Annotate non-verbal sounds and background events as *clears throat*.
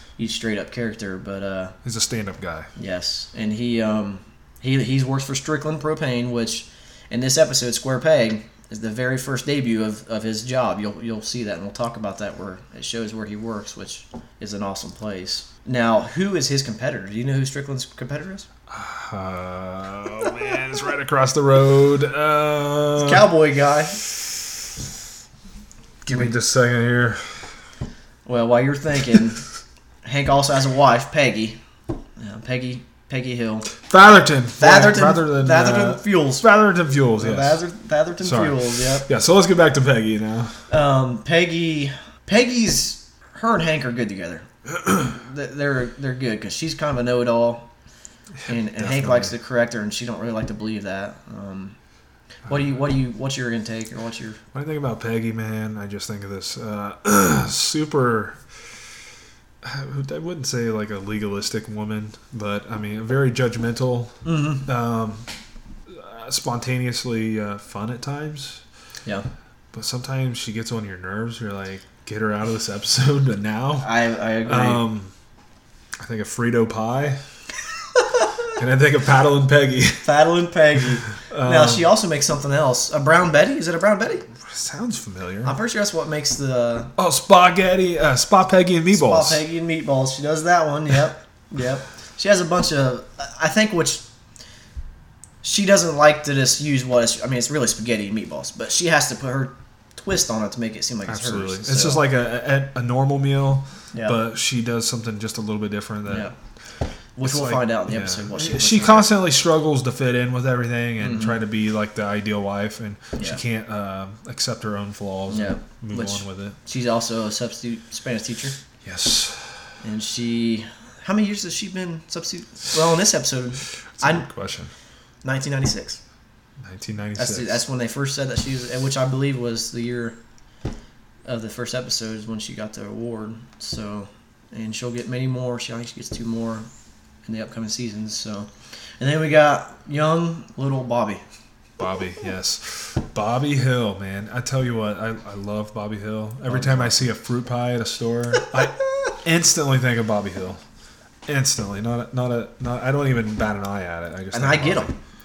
he's straight up character, but uh, He's a stand-up guy. yes, and he um he he's works for Strickland Propane, which in this episode Square Peg is the very first debut of, of his job. You'll you'll see that, and we'll talk about that where it shows where he works, which is an awesome place. Now, who is his competitor? Do you know who Strickland's competitor is? Uh, oh man, it's right across the road. Uh, Cowboy guy. Give me just a second here. Well, while you're *laughs* thinking, Hank also has a wife, Peggy. Uh, Peggy Peggy Hill. Fatherton, Fatherton, rather than Fatherton uh, Fuels. Fatherton Fuels. Yes. Father, Fatherton Sorry. Fuels, yep. Yeah, so let's get back to Peggy now. *clears throat* Um, Peggy Peggy's her and Hank are good together. th- they're they're good because she's kind of a know-it-all, and, and Hank Definitely. likes to correct her, and she don't really like to believe that. Um, what do you what do you what's your intake or what's your When I think about Peggy, man, I just think of this uh, *clears throat* super. I wouldn't say like a legalistic woman, but I mean, very judgmental, um, uh, spontaneously uh, fun at times. yeah? But sometimes she gets on your nerves. You're like, get her out of this episode *laughs* now. I I agree. Um, I think of Frito Pie, *laughs* and I think of Paddle and Peggy. *laughs* Faddle and Peggy. um, now she also makes something else. A brown Betty? Is it a brown Betty? Sounds familiar. I'm pretty sure that's what makes the Oh, spaghetti, uh, spa Peggy and meatballs. Spot Peggy and meatballs. She does that *laughs* one. Yep, yep. She has a bunch of. I think which she doesn't like to just use what is. I mean, it's really spaghetti and meatballs, but she has to put her twist on it to make it seem like it's Absolutely, hers. it's so- just like a, a a normal meal, Yeah. but she does something just a little bit different. That yeah. Which it's we'll like- find out in the yeah. episode. What she she, looks like. Mm-hmm. constantly struggles to fit in with everything and try to be like the ideal wife, and she Yeah. can't uh, accept her own flaws. Yeah. and move Which- on with it. She's also a substitute Spanish teacher, Yes, and she. How many years has she been substitute? Well, in this episode, I good question. 1996. Nineteen That's ninety-six. the, that's when they first said that she was, and which I believe was the year of the first episode is when she got the award. So, and she'll get many more. She I think she gets two more in the upcoming seasons. So, and then we got young little Bobby. Bobby, yes, Bobby Hill, man. I tell you what, I, I love Bobby Hill. Every time I see a fruit pie at a store, *laughs* I instantly think of Bobby Hill. Instantly, not a, not a not. I don't even bat an eye at it. I just And I think get Bobby. them.